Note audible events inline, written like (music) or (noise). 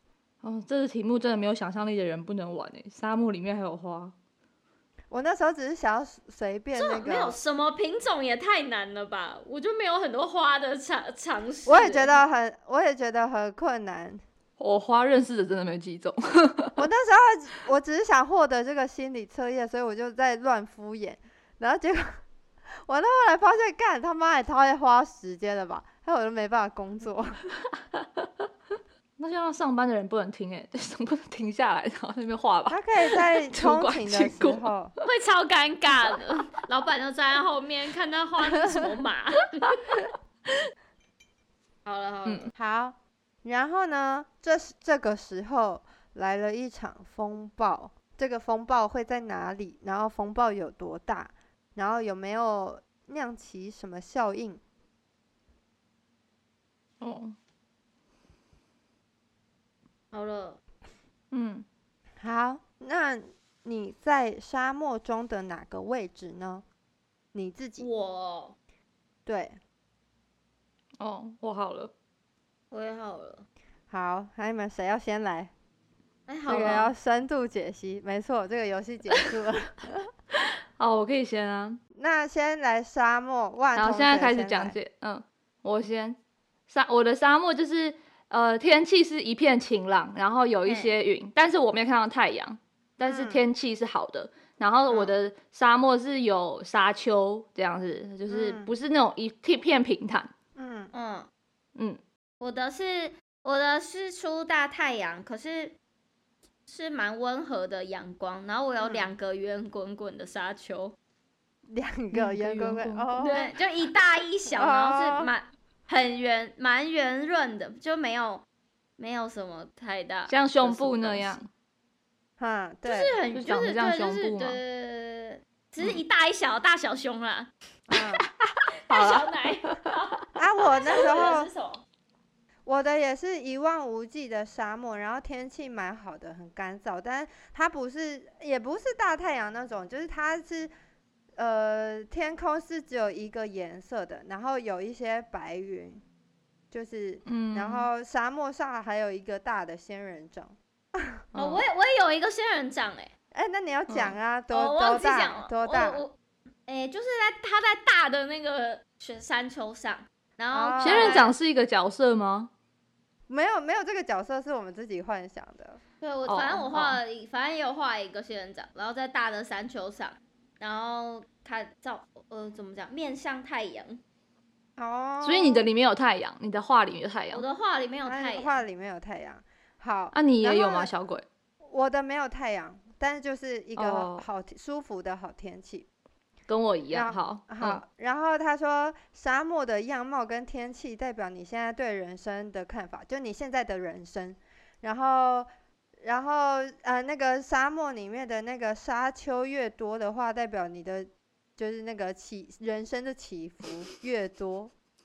哦，这个题目真的没有想象力的人不能玩诶、欸沙漠里面还有花，我那时候只是想要随随便那这哦没有个，什么品种也太难了吧？我就没有很多花的尝尝试。我也觉得很，我也觉得很困难。我花认识的真的没几种。 (laughs) 我那时候我只是想获得这个心理测验，所以我就在乱敷衍，然后结果 (laughs) 我到后来发现，干他妈也太花时间了吧，害我都没办法工作。那就让上班的人不能听诶、欸， (laughs) 总不能停下来然后在那边画吧。他可以在主通管勤经的时过候。会超尴尬的。老板就站在后面看他画那个什么 (laughs) 马。好了好了，嗯嗯好，然后呢，这是这个时候，来了一场风暴，这个风暴会在哪里？然后风暴有多大？然后有没有酿起什么效应？哦，好了，嗯，好，那你在沙漠中的哪个位置呢？你自己我对，哦，我好了，我也好了，好，还有你们谁要先来？哎，啊这好个了要，深度解析，没错，这个游戏结束 (laughs) 了。哦，我可以先啊。那先来沙漠，哇，然后啊同现在学开始先讲来。解，嗯，我先沙我的沙漠就是呃天气是一片晴朗，然后有一嗯些云，但是我没有看到太阳，但是嗯天气是好的。然后我嗯的沙漠是有沙丘这样子，就是嗯不是那种一一片平坦，嗯，嗯，嗯，我的是我的是出大太阳，可是是蛮温和的阳光，然后我有嗯两个圆滚滚的沙丘，两两个个圆圆滚滚滚滚哦，对，就一大一 (laughs) 小，哦然后是蛮很圆蛮圆润的，就没有没有什么太大，像胸这是我部的那东西样，哈，就嗯对，是很就就长得是像对就胸是部对吗嗯对对对，只是一大一小大小胸啦， (laughs) 嗯好大了 (laughs) 小奶。啊，我那时候是什么？我的也是一望无际的沙漠，然后天气蛮好的，很干燥，但是它不是，也不是大太阳那种，就是它是，呃，天空是只有一个颜色的，然后有一些白云，就是，嗯，然后沙漠上还有一个大的仙人掌。哦，嗯我也我也有一个仙人掌哎、哎，那你要讲啊，多、哦我多忘记讲大了，多大我？我哎、就是在它在大的那个雪山丘上，然后哦它仙人在掌是一个角色吗？没有没有，这个角色是我们自己幻想的。对我哦反正哦我画了一，反正有画一个仙人掌，然后在大的山丘上，然后它照呃怎么讲面向太阳，哦，所以你的里面有太阳，你的画里面有太阳我，的画里面有啊太你阳，画里面有太阳。好，啊，你然也有后吗，小鬼？我的没有太阳，但是就是一个哦好、舒服的好天气。嗯跟我一样，然好，好，嗯，然后他说，沙漠的样貌跟天气代表你现在对人生的看法，就你现在的人生。然后，然后呃，那个沙漠里面的那个沙丘越多的话，代表你的就是那个起人生的起伏越多。